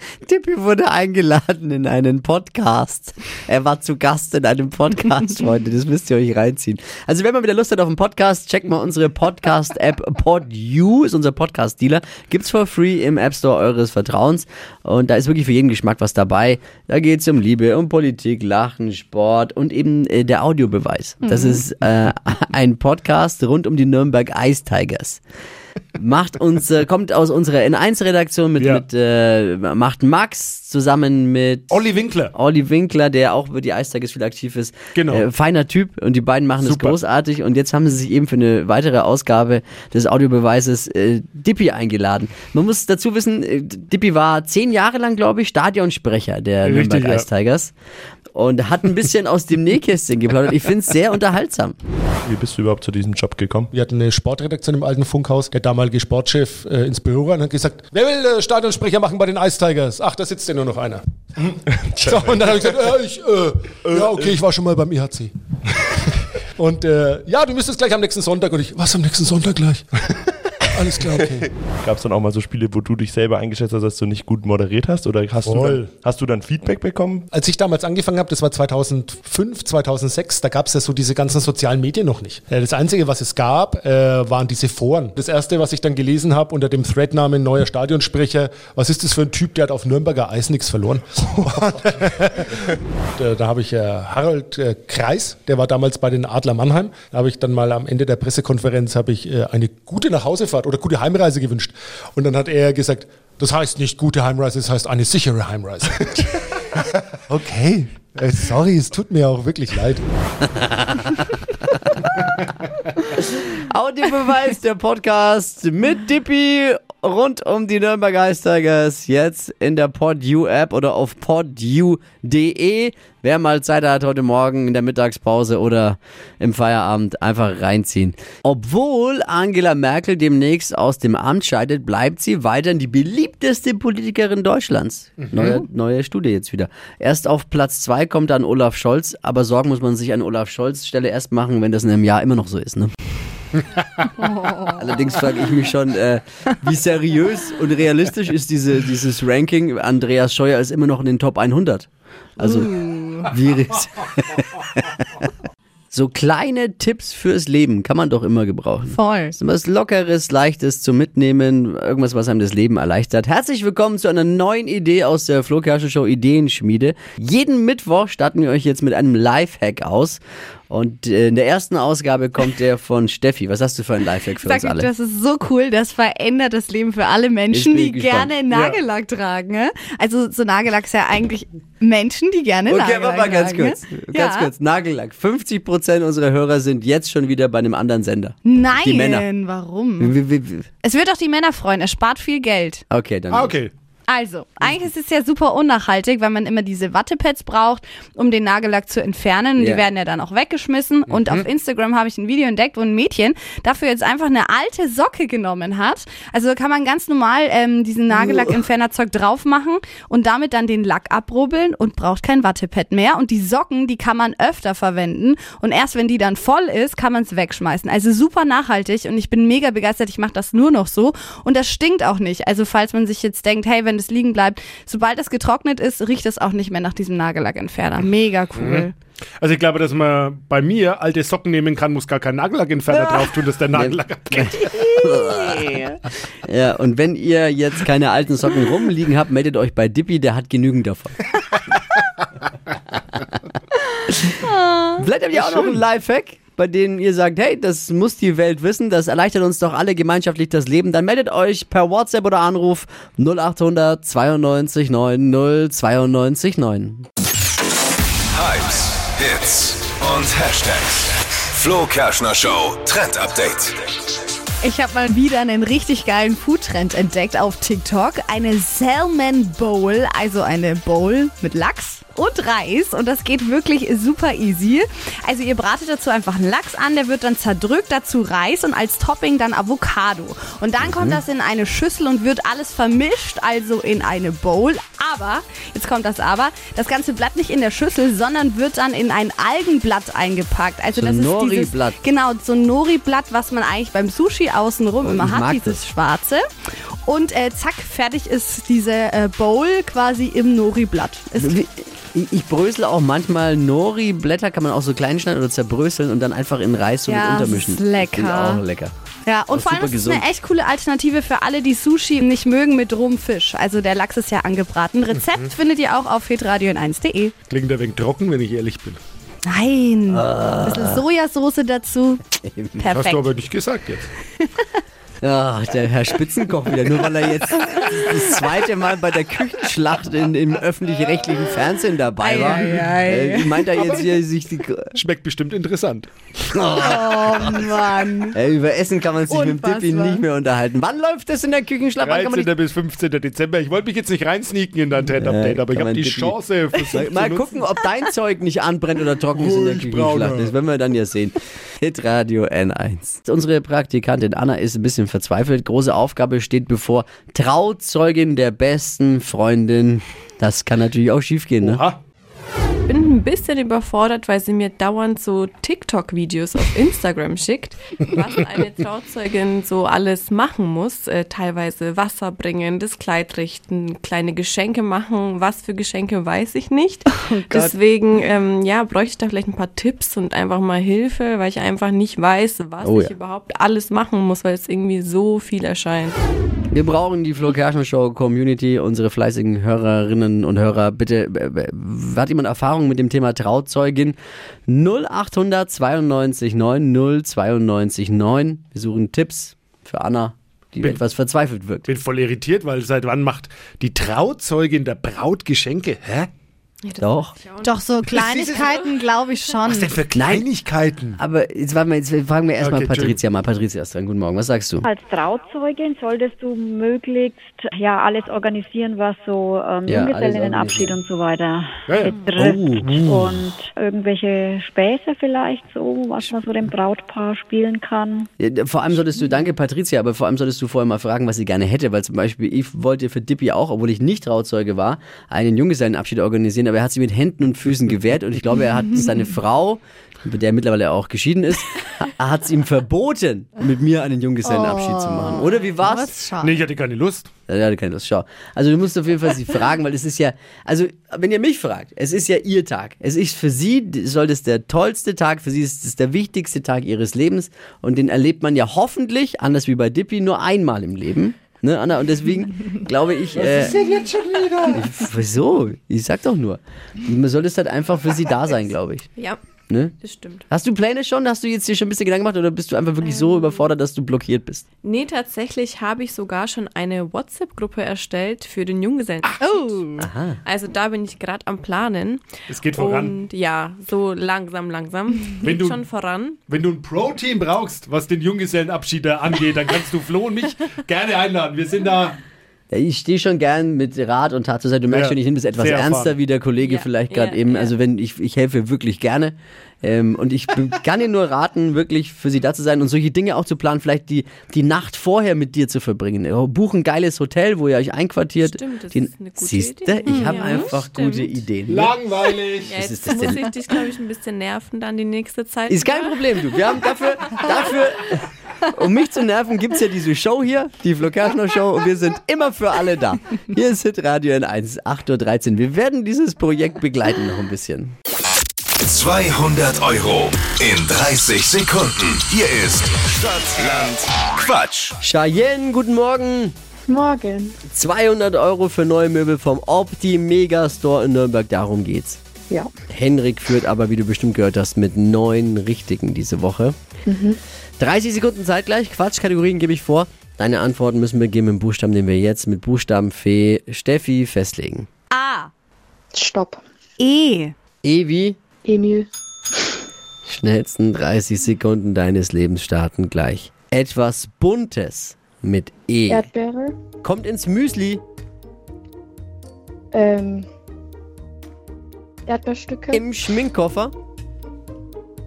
Tippi wurde eingeladen in einen Podcast. Er war zu Gast in einem Podcast, Freunde. Das müsst ihr euch reinziehen. Also, wenn man wieder Lust hat auf einen Podcast, checkt mal unsere Podcast-App PodU, ist unser Podcast-Dealer. Gibt's for free im App Store eures Vertrauens. Und da ist wirklich für jeden Geschmack was dabei. Da geht's um Liebe, um Politik, Lachen, Sport und eben äh, der Audiobeweis. Das ist äh, ein Podcast rund um die Nürnberg Ice Tigers macht uns, äh, kommt aus unserer N1-Redaktion mit, Ja. mit äh, macht Max zusammen mit Olli Winkler. Olli Winkler, der auch über die Eistage viel aktiv ist. Genau. Äh, feiner Typ und die beiden machen es großartig und jetzt haben sie sich eben für eine weitere Ausgabe des Audiobeweises äh, Dippy eingeladen. Man muss dazu wissen, äh, Dippy war zehn Jahre lang, glaube ich, Stadionsprecher der Richtig, Nürnberg ja. Ice Tigers und hat ein bisschen aus dem Nähkästchen geplaudert. Ich finde es sehr unterhaltsam. Wie bist du überhaupt zu diesem Job gekommen? Wir hatten eine Sportredaktion im alten Funkhaus. Der damalige Sportchef äh, ins Büro rein und hat gesagt, wer will äh, Stadionsprecher machen bei den Ice Tigers? Ach, da sitzt ja nur noch einer. so, und dann habe ich gesagt, äh, ich, äh, ja, okay, ich war schon mal beim IHC. und äh, ja, du müsstest gleich am nächsten Sonntag. Und ich, was am nächsten Sonntag gleich? Alles klar, okay. Gab es dann auch mal so Spiele, wo du dich selber eingeschätzt hast, dass du nicht gut moderiert hast? Oder hast, du dann, hast du dann Feedback bekommen? Als ich damals angefangen habe, das war 2005, 2006, da gab es ja so diese ganzen sozialen Medien noch nicht. Äh, Das Einzige, was es gab, äh, waren diese Foren. Das Erste, was ich dann gelesen habe unter dem Threadnamen neuer Stadionsprecher, was ist das für ein Typ, der hat auf Nürnberger Eis nichts verloren. da da habe ich äh, Harald äh, Kreis, der war damals bei den Adler Mannheim. Da habe ich dann mal am Ende der Pressekonferenz habe ich äh, eine gute Nachhausefahrt oder gute Heimreise gewünscht. Und dann hat er gesagt, das heißt nicht gute Heimreise, das heißt eine sichere Heimreise. Okay, äh, sorry, es tut mir auch wirklich leid. Audiobeweis, der Podcast mit Dippy rund um die Nürnberg Ice Tigers. Jetzt in der PodU App oder auf podu.de. Wer mal Zeit hat heute Morgen in der Mittagspause oder im Feierabend einfach reinziehen. Obwohl Angela Merkel demnächst aus dem Amt scheidet, bleibt sie weiterhin die beliebteste Politikerin Deutschlands. Neue, neue Studie jetzt wieder. Erst auf Platz zwei kommt dann Olaf Scholz, aber Sorgen muss man sich an Olaf Scholz Stelle erst machen, wenn das in einem Jahr immer noch so ist. Ne? Allerdings frage ich mich schon, äh, wie seriös und realistisch ist diese, dieses Ranking. Andreas Scheuer ist immer noch in den Top 100. Also, wie ris- So kleine Tipps fürs Leben kann man doch immer gebrauchen. Voll. Das ist was Lockeres, Leichtes zum Mitnehmen, irgendwas, was einem das Leben erleichtert. Herzlich willkommen zu einer neuen Idee aus der Flo Show Ideenschmiede. Jeden Mittwoch starten wir euch jetzt mit einem Lifehack aus. Und äh, in der ersten Ausgabe kommt der von Steffi. Was hast du für ein Lifehack für Sag uns alle? das ist so cool, das verändert das Leben für alle Menschen, die gespannt. gerne Nagellack tragen. Ne? Also so Nagellack ist ja eigentlich Menschen, die gerne Okay, Nagellack aber mal ganz tragen. kurz. Ganz ja. kurz. Nagellack. 50% unserer Hörer sind jetzt schon wieder bei einem anderen Sender. Nein, Die Männer. warum? Es wird auch die Männer freuen, es spart viel Geld. Okay, dann. Ah, okay. Also, eigentlich ist es ja super unnachhaltig, weil man immer diese Wattepads braucht, um den Nagellack zu entfernen. Ja. Die werden ja dann auch weggeschmissen. Und auf Instagram habe ich ein Video entdeckt, wo ein Mädchen dafür jetzt einfach eine alte Socke genommen hat. Also kann man ganz normal ähm, diesen Nagellackentfernerzeug drauf machen und damit dann den Lack abrubbeln und braucht kein Wattepad mehr. Und die Socken, die kann man öfter verwenden. Und erst wenn die dann voll ist, kann man es wegschmeißen. Also super nachhaltig und ich bin mega begeistert. Ich mache das nur noch so. Und das stinkt auch nicht. Also falls man sich jetzt denkt, hey, wenn das liegen bleibt, sobald es getrocknet ist, riecht es auch nicht mehr nach diesem Nagellackentferner. Mega cool. Also ich glaube, dass man bei mir alte Socken nehmen kann, muss gar kein Nagellackentferner drauf tun, dass der Nagellack abgeht. Ja, und wenn ihr jetzt keine alten Socken rumliegen habt, meldet euch bei Dippy, der hat genügend davon. Vielleicht habt ihr auch noch einen Lifehack. Bei denen ihr sagt, hey, das muss die Welt wissen, das erleichtert uns doch alle gemeinschaftlich das Leben, dann meldet euch per WhatsApp oder Anruf 0800 92 9 092 9. Hypes, Hits und Hashtags. Flo Kerschner Show Trend Update. Ich habe mal wieder einen richtig geilen Foodtrend entdeckt auf TikTok. Eine Salmon Bowl, also eine Bowl mit Lachs und Reis. Und das geht wirklich super easy. Also ihr bratet dazu einfach einen Lachs an, der wird dann zerdrückt, dazu Reis und als Topping dann Avocado. Und dann kommt das in eine Schüssel und wird alles vermischt, also in eine Bowl. Aber, jetzt kommt das Aber, das Ganze bleibt nicht in der Schüssel, sondern wird dann in ein Algenblatt eingepackt. Also So das ein ist Nori-Blatt. dieses, genau, so ein Nori-Blatt, was man eigentlich beim Sushi außenrum immer ich hat, dieses das. schwarze. Und äh, zack, fertig ist diese äh, Bowl quasi im Nori-Blatt. Ich, ich brösel auch manchmal Nori-Blätter, kann man auch so klein schneiden oder zerbröseln und dann einfach in Reis so Ja, mit das untermischen. ist lecker. Finde ich auch lecker. Ja, und vor allem super ist es gesund. eine echt coole Alternative für alle, die Sushi nicht mögen mit rohem Fisch. Also der Lachs ist ja angebraten. Rezept findet ihr auch auf hitradio 1.de. Klingt ein wenig trocken, wenn ich ehrlich bin. Nein, ein bisschen Sojasauce dazu. Hast Perfekt. du aber nicht gesagt jetzt. Ja, der Herr Spitzenkoch wieder, nur weil er jetzt das zweite Mal bei der Küchenschlacht in, im öffentlich-rechtlichen Fernsehen dabei war. Ei, ei, Äh, meint er jetzt hier sich die. Schmeckt bestimmt interessant. Oh Mann. Äh, über Essen kann man sich mit dem Dippi Unfassbar. nicht mehr unterhalten. Wann läuft das in der Küchenschlacht? Wann kann man 13. bis 15. Dezember. Ich wollte mich jetzt nicht reinsneaken in dein Trend-Update, Äh, aber ich kann habe die Dippi- Chance Mal, versucht mal zu nutzen. gucken, ob dein Zeug nicht anbrennt oder trocken ist in der Küchenschlacht. Das werden wir dann ja sehen. Hitradio N1. Unsere Praktikantin Anna ist ein bisschen verzweifelt. Große Aufgabe steht bevor. Trauzeugin der besten Freundin. Das kann natürlich auch schiefgehen, ne? Aha. Bin ein bisschen überfordert, weil sie mir dauernd so TikTok-Videos auf Instagram schickt, was eine Trauzeugin so alles machen muss. Äh, teilweise Wasser bringen, das Kleid richten, kleine Geschenke machen. Was für Geschenke weiß ich nicht. Deswegen, ähm, ja, bräuchte ich da vielleicht ein paar Tipps und einfach mal Hilfe, weil ich einfach nicht weiß, was Oh ich ja. überhaupt alles machen muss, weil es irgendwie so viel erscheint. Wir brauchen die Flo Kerschner Show Community, unsere fleißigen Hörerinnen und Hörer. Bitte, äh, äh, hat jemand Erfahrung mit dem Thema Trauzeugin? 0800 92 9 092 9. Wir suchen Tipps für Anna, die Bin- etwas verzweifelt wirkt. Bin voll irritiert, weil seit wann macht die Trauzeugin der Braut Geschenke? Hä? Doch. Doch, so Kleinigkeiten glaube ich schon. Was denn für Kleinigkeiten? Aber jetzt, warten wir, jetzt fragen wir erstmal Okay, Patricia mal. Patricia ist dran. Guten Morgen. Was sagst du? Als Trauzeugin solltest du möglichst ja alles organisieren, was so ähm, Ja, Junggesellinnenabschied und so weiter Ja, ja. betrifft. Oh. Und irgendwelche Späße vielleicht so, was man so dem Brautpaar spielen kann. Ja, Vor allem solltest du, danke Patricia, aber vor allem solltest du vorher mal fragen, was sie gerne hätte, weil zum Beispiel ich wollte für Dippy auch, obwohl ich nicht Trauzeuge war, einen Junggesellenabschied organisieren, aber er hat sie mit Händen und Füßen gewehrt und ich glaube, er hat seine Frau, mit der er mittlerweile auch geschieden ist, hat es ihm verboten, mit mir einen Junggesellenabschied zu machen. Oder wie war's? Was schade. Nee, ich hatte keine Lust. Ja, du kennst das, schau. Also du musst auf jeden Fall sie fragen, weil es ist ja, also wenn ihr mich fragt, es ist ja ihr Tag. Es ist für sie, soll das der tollste Tag, für sie ist es der wichtigste Tag ihres Lebens und den erlebt man ja hoffentlich, anders wie bei Dippy, nur einmal im Leben. Ne, Anna? Und deswegen glaube ich. Was äh, ist denn jetzt schon wieder? Wieso? Ich sag doch nur. Man soll das halt einfach für sie da sein, glaube ich. Ja, Ne? das stimmt. Hast du Pläne schon? Hast du jetzt dir schon ein bisschen Gedanken gemacht oder bist du einfach wirklich so überfordert, dass du blockiert bist? Nee, tatsächlich habe ich sogar schon eine WhatsApp-Gruppe erstellt für den Junggesellen. Oh. Also da bin ich gerade am Planen. Es geht voran. Und ja, so langsam, langsam. Wenn Geht du- schon voran. Wenn du ein Pro-Team brauchst, was den Junggesellenabschied da angeht, dann kannst du Flo und mich gerne einladen. Wir sind da. Ich stehe schon gern mit Rat und Tat zur Seite. Du merkst Ja, schon, ich nehme das etwas sehr ernster, erfahren. wie der Kollege Ja, vielleicht gerade ja, eben. ja. Also wenn ich, ich helfe wirklich gerne. Ähm, und ich kann dir nur raten, wirklich für sie da zu sein und solche Dinge auch zu planen, vielleicht die, die Nacht vorher mit dir zu verbringen. Ja, Buch ein geiles Hotel, wo ihr euch einquartiert. Stimmt, das Die- ist eine gute Siehste, Idee. ich habe Ja, einfach stimmt. gute Ideen. ne? Langweilig. Ja, jetzt ist das muss denn? ich dich, glaube ich, ein bisschen nerven dann die nächste Zeit. Ist kein Problem, du. Wir haben dafür, dafür um mich zu nerven, gibt es ja diese Show hier, die Flo Kerschner Show, und wir sind immer für alle da. Hier ist Hit Radio N1, 8.13 Uhr. Wir werden dieses Projekt begleiten noch ein bisschen. 200 Euro in 30 Sekunden. Hier ist Stadtland Quatsch. Cheyenne, guten Morgen. Morgen. 200 Euro für neue Möbel vom Opti Megastore in Nürnberg, darum geht's. Ja. Henrik führt aber, wie du bestimmt gehört hast, mit neun Richtigen diese Woche. 30 Sekunden zeitgleich. Quatschkategorien gebe ich vor. Deine Antworten müssen beginnen mit dem Buchstaben, den wir jetzt mit Buchstabenfee Steffi festlegen. A. Stopp. E. E wie Emil. schnellsten 30 Sekunden deines Lebens starten gleich. Etwas Buntes mit E. Erdbeere. Kommt ins Müsli. Ähm. Erdbeerstücke. Im Schminkkoffer.